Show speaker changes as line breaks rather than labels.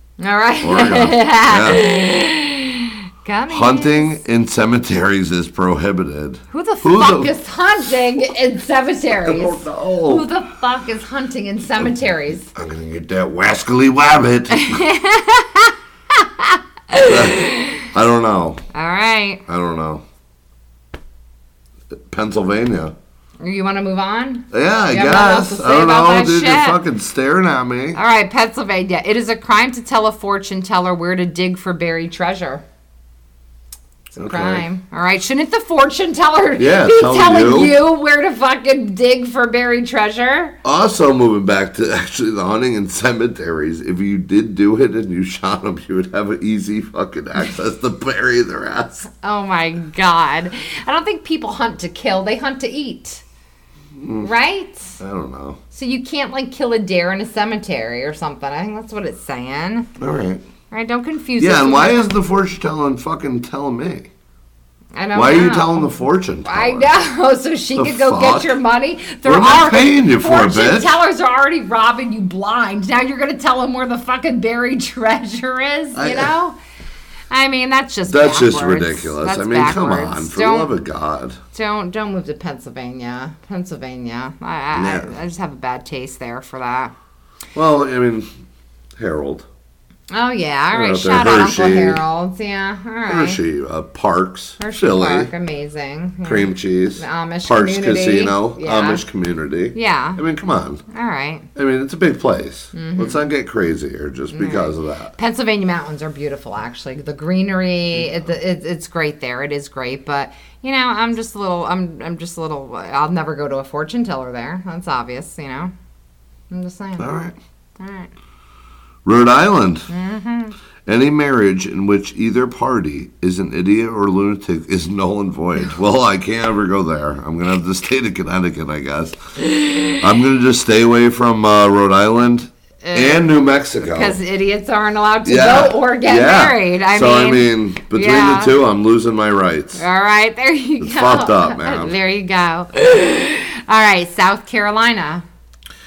All right.
Oregon. yeah.
Come here.
Hunting in cemeteries is prohibited.
Who the
Who
fuck
the-
is hunting in cemeteries? Who
know.
the fuck is hunting in cemeteries?
I'm gonna get that wascally wabbit. I don't know.
All right.
I don't know. Pennsylvania.
You want to move on?
Yeah, I
You have nothing else
guess.
to
I
say
don't
about
know,
that
dude. You're
shit?
fucking staring at me.
All right, Pennsylvania. It is a crime to tell a fortune teller where to dig for buried treasure. It's a
Okay.
crime. All right. Shouldn't the fortune teller
Yeah,
be
tell
telling
you.
you. where to fucking dig for buried treasure?
Also, moving back to actually the hunting in cemeteries, if you did do it and you shot them, you would have easy fucking access to bury their ass.
Oh my God. I don't think people hunt to kill, they hunt to eat.
Mm.
Right?
I don't know.
So you can't like kill a deer in a cemetery or something. I think that's what it's saying.
All right.
All right, don't confuse us
Yeah, and
with-
why is the fortune telling fucking tell me?
I don't
Why are you
know.
telling the fortune teller?
I know, so she
The
could go
fuck?
get your money. They're
am I paying you for,
fortune
bitch?
tellers are already robbing you blind. Now you're gonna tell them where the fucking buried treasure is. You
I-
know, I mean that's just
That's just
backwards.
ridiculous.
That's
I mean, come on,
backwards.
for
don't,
the love of God.
don't don't move to Pennsylvania, Pennsylvania. I I,
Yeah.
I I just have a bad taste there for that.
Well, I mean, Harold,
Oh yeah, all
out
right.
there,
Shout out Uncle
Hershey.
Harold. Yeah, all right.
Hershey, uh, Parks,
Hershey
Philly,
Park, amazing. Yeah.
Cream Cheese,
Amish
Parks
community.
Casino,
Yeah.
Amish Community.
Yeah.
I mean, come on.
All right.
I mean, it's a big place.
Mm-hmm.
Let's not get crazy here just because of that.
Pennsylvania mountains are beautiful, actually. The greenery, it, the- it, it's great there. It is great, but you know, I'm just a little. I'm I'm just a little. I'll never go to a fortune teller there. That's obvious, you know. I'm just saying.
All right.
All right.
Rhode Island.
Mm-hmm.
Any marriage in which either party is an idiot or lunatic is null and void. Well, I can't ever go there. I'm going to have to stay to Connecticut, I guess. I'm going to just stay away from uh, Rhode Island and New Mexico.
Because idiots aren't allowed to Uh, go or get
yeah.
married. I
so,
mean,
I mean, between
yeah.
the two, I'm losing my rights.
all right, there you
It's
go.
fucked up, man.
There you go. All right, South Carolina.